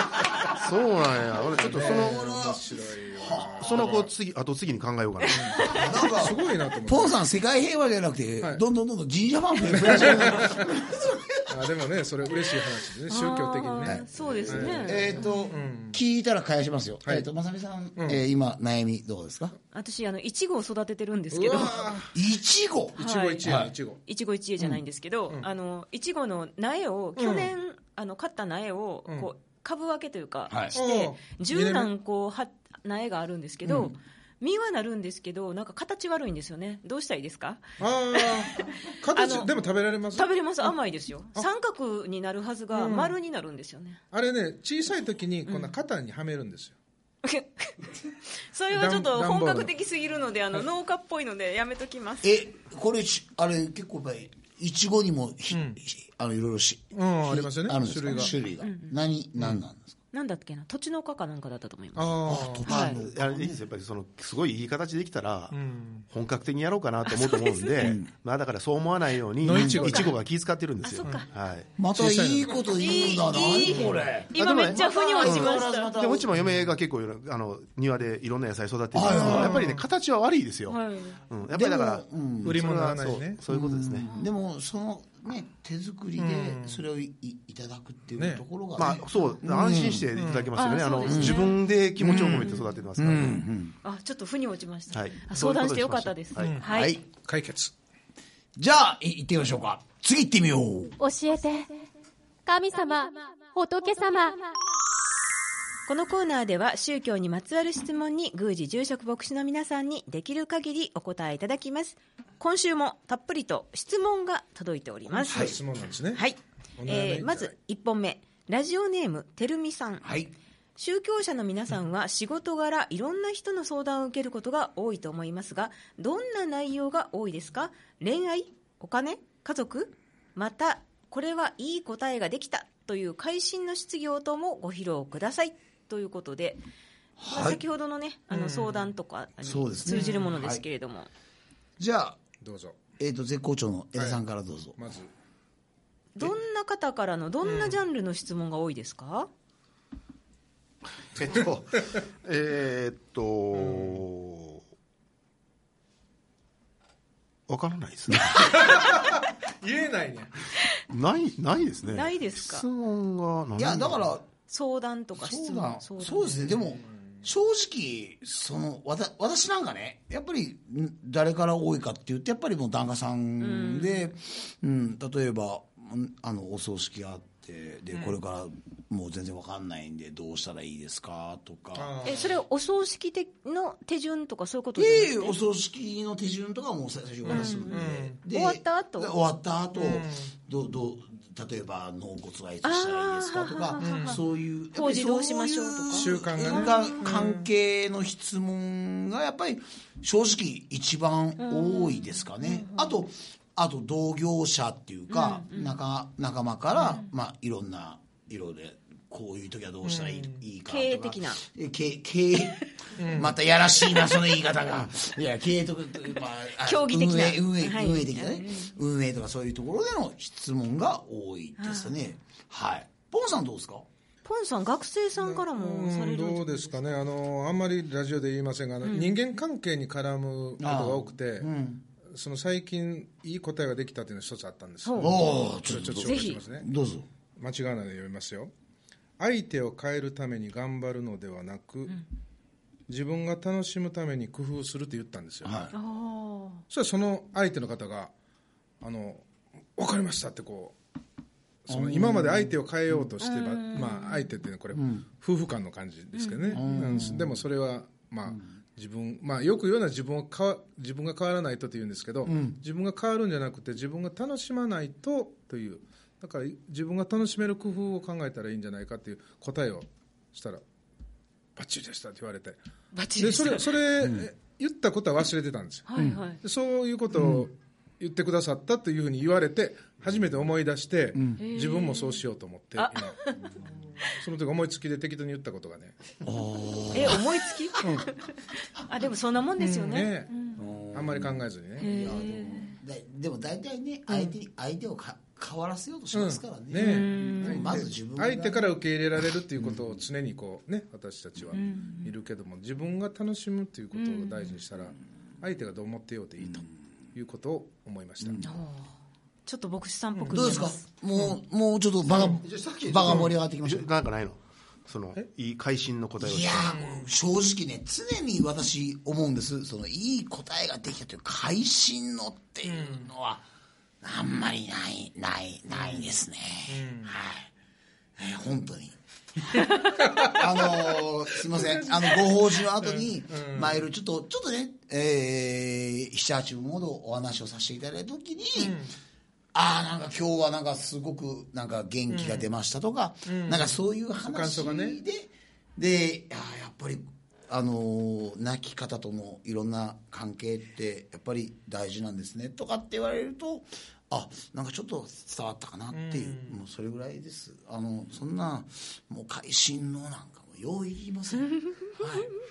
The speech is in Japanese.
そうなんや。俺ちょっとその、面白いよその子次、あと次に考えようかな。い。なんか、すごいなと思ってポンさん世界平和じゃなくて、はいどんどんどんどん神社ファン 増えましたねあでもねそれ嬉しい話ですね宗教的にあねーそうですね、えっと、聞いたら返しますよ。えっと、まさみさん、えー今、悩みどうですか私あのいちごを育ててるんですけどいちごいちご一はい円いちごいちご一会じゃないんですけど、あのいちごの苗を去年、あの買った苗をうんこう株分けというか、はいしておう十何個は苗があるんですけど、実はなるんですけどなんか形悪いんですよねどうしたらいいですかあああ形のでも食べられます食べれます甘いですよ三角になるはずが丸になるんですよ ね、あれね小さい時にこんな肩にはめるんですよ、それはちょっダとンダンボ本ール格的すぎるのであの農家っぽいのでやめときますえ、これし、あれ、結構やっぱり、いちごにもひ、ひあの、いろいろし、うんありますよねあるんですか種類が種類が。何、何なんですかなんだっけな土地の丘かなんかだったと思いますああはいあのいやいいですよやっぱりそのすごいいい形できたら、本格的にやろうかなと思うと思うんで、 まあ、だからそう思わないように、のいいちちごごが気遣ってるんですよ。はいまたいいこと言うんだな、いいいい何これ。今めっちゃ腑に落ちました、でうちも嫁が結構いろいろあの庭でいろんな野菜育ててるんですけどやっぱりね形は悪いですよ、はういん、やっぱりだから、でもうん売り物はなそいねれはそうそういうことですね、でも、その、ね、手作りで、それをいいいただくっていうねところが、まあ、そう安心していただけますよね,、うんあのあそうですね自分で気持ちを込めて育ててますから、ねあちょっと腑に落ちました、はいあ相談してよかったですそういうことにしましょうはいはい解決じゃあ、い行ってみましょうか。次行ってみよう。教えて神様仏様このコーナーでは宗教にまつわる質問に宮司住職牧師の皆さんにできる限りお答えいただきます今週もたっぷりと質問が届いておりますはい、質問なんですね。はい、お悩みえいただいてーまず1本目ラジオネームてるみさん、はい宗教者の皆さ んは仕事柄いろんな人の相談を受けることが多いと思いますがどんな内容が多いですか恋愛お金家族またこれはいい答えができたという会心の質疑応答もご披露くださいということで、まあはい先ほどのねあの相談とかにそうですね通じるものですけれども、じゃあ、どうぞ。えー、と絶好調の江田さんからどうぞ、まず、どんな方からのどんなジャンルの質問が多いですか、えっと、えーっと、わからないですね。言えないね。ない、ないですね。ないですか質問が何いやだから相談とか質そう問だそうですねでも正直そのわた私なんかねやっぱりん誰から多いかって言ってやっぱりもう檀家さんで、うん例えばんあのお葬式があってでこれからもう全然わかんないんでどうしたらいいですかとか。えそれお葬式的の手順とかそういうことじゃなくてでお葬式の手順とかも最初に渡すんで,で、終わった後終わった後、どうどう例えば納骨はいつしたらいいですかとかあーそういう当時どうしましょうとか習慣が、ね、関係の質問がやっぱり正直一番多いですかね、あとあと同業者っていうか、仲仲間から、まあ、いろんな色でこういう時はどうしたらいい,、いいかとか経営的なえ経経営またやらしいなその言い方がいや経営とか、まあ、あ競技的な運営運営,、はい運営的なね、運営とかそういうところでの質問が多いですねはいポンさんどうですかポンさん学生さんからもされるどうですかねあの、あんまりラジオで言いませんが、あの人間関係に絡むことが多くて、その最近、いい答えができたというのが一つあったんですよおおちょちょっと紹ぜ介ひしますね。どうぞ間違わないで読みますよ。相手を変えるために頑張るのではなく、自分が楽しむために工夫すると言ったんですよ。はいあそしたらその相手の方が「あの分かりました」ってこうその今まで相手を変えようとしてば、まあ、相手っていうのはこれ、夫婦間の感じですけどね、うんでもそれはまあ、自分まあ、よく言うのは自分を変わ自分が変わらないとって言うんですけど、自分が変わるんじゃなくて自分が楽しまないとというだから自分が楽しめる工夫を考えたらいいんじゃないかっていう答えをしたらバッチリでしたって言われてあバッチリででそすれそれ、え言ったことは忘れてたんですよはいはい、でそういうことを言ってくださったというふうに言われて初めて思い出して、自分もそうしようと思って今 その時思いつきで適当に言ったことがねえ思いつき、 あでもそんなもんですよね、ねあんまり考えずにねいやでもでも大体ね相手に相手をか変わらせようとしますからね,、ねまず自分が相手から受け入れられるということを常にこうね私たちはいるけども自分が楽しむということを大事にしたら相手がどう思ってようでいいということを思いました、ちょっと牧師さんっぽくどうで見えすまかすもうもうちょっと場が場が盛り上がってきましたなんかないのその、いい会心の答えをいやーもう正直ね常に私思うんですそのいい答えができたという会心のっていうのは、あんまりないないないですね、はい、えー本当に あのーすいませんあのご法事の後にマイルちょっとちょっとね、えー、78分ほどお話をさせていただいた時に、ああなんか今日はなんかすごくなんか元気が出ましたとか、なんかそういう感話想で、がねであーやっぱりあのー泣き方とのいろんな関係ってやっぱり大事なんですねとかって言われるとあなんかちょっと伝わったかなっていう、もうそれぐらいですあのそんなもう会心のなんかもよう言いま せん、はい、